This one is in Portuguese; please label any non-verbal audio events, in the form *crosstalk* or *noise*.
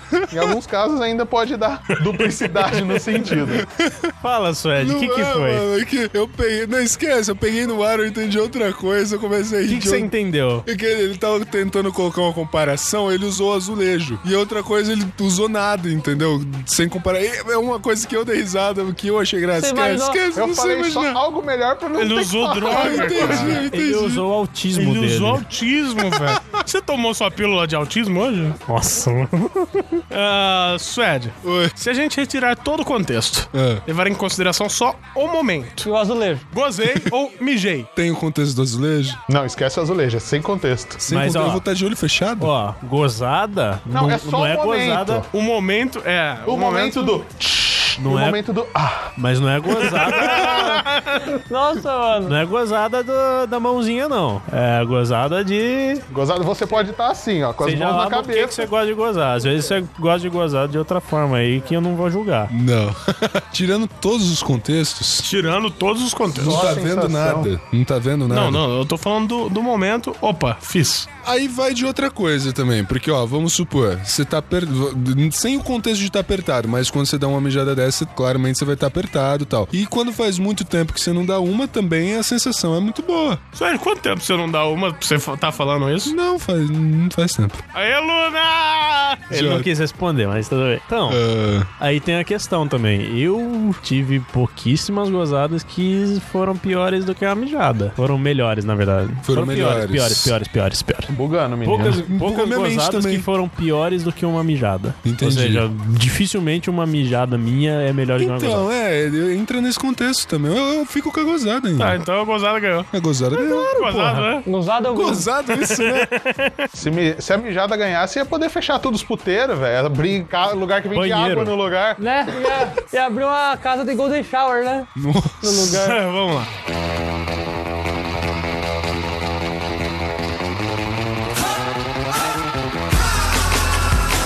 *laughs* Em alguns casos ainda pode dar duplicidade no sentido. Fala, Suede, o que, que é, foi? O mano, é que eu peguei. Não esquece, eu peguei no ar, eu entendi outra coisa, eu comecei a que, que você entendeu? É que ele, ele tava tentando colocar uma comparação, ele usou azulejo. E outra coisa, ele usou nada, entendeu? Sem comparar. É é uma coisa que eu dei risada, que eu achei graça. Você Esquece, imaginou? esquece, Eu não sei falei só imaginar. algo melhor pra não Ele ter que usou falar. Ah, eu droga. *laughs* entendi, eu entendi. Ele usou o autismo Ele dele. usou autismo, velho. Você tomou sua pílula de autismo hoje? Nossa, é mano. Ah, Suede, Oi. se a gente retirar todo o contexto, Ah, levar em consideração só o momento. E o azulejo. *laughs* Gozei ou mijei. tem o contexto do azulejo? Não, esquece o azulejo, é sem contexto. Sem Mas, contar, ó. eu vou estar de olho fechado? Ó, gozada? Não, é só o momento. gozada. O momento é. O momento do. Não e é- o momento do. Ah! Mas não é gozada. Nossa, mano. não é gozada do- da mãozinha, não. É gozada de. Gozada, você pode estar assim, ó, com as Seja mãos na lá por que que cabeça. você gosta de gozar. Às vezes você gosta de gozar de outra forma aí que eu não vou julgar. Não. *laughs* Tirando todos os contextos. Tirando todos os contextos. Não tá vendo nada. Não tá vendo nada. Não, não, eu tô falando do, do momento. Opa, fiz. Aí vai de outra coisa também, porque ó, vamos supor, você tá per... sem o contexto de estar apertado, mas quando você dá uma mijada dessa, claramente você vai estar apertado e tal. E quando faz muito tempo que você não dá uma, também a sensação é muito boa. Sério, quanto tempo você não dá uma? Você fa- tá falando isso? Não faz, não faz tempo. Aê, Luna! Ele não quis responder, mas tudo bem. Então, É. Ah, aí tem a questão também. Eu tive pouquíssimas gozadas que foram piores do que a mijada. Foram melhores, na verdade. Foram melhores. Piores, piores, piores, piores. Bugando, menino. Poucas, Bugou poucas minha mente gozadas também. que foram piores do que uma mijada. Ou Entendi. seja, dificilmente uma mijada minha é melhor que uma Então, gozada. é, ele entra nesse contexto também. Eu, eu fico com a gozada ainda. Tá, então a gozada ganhou. A gozada ganhou. Gozado, né? Gozada Gozado isso, né? *laughs* Se, mi- se a mijada ganhasse, ia poder fechar todos os puteiros, velho. Brincar, lugar que vende Banheiro. água no lugar. Né? E, a- e abriu uma casa de Golden Shower, né? No lugar. Vamos lá.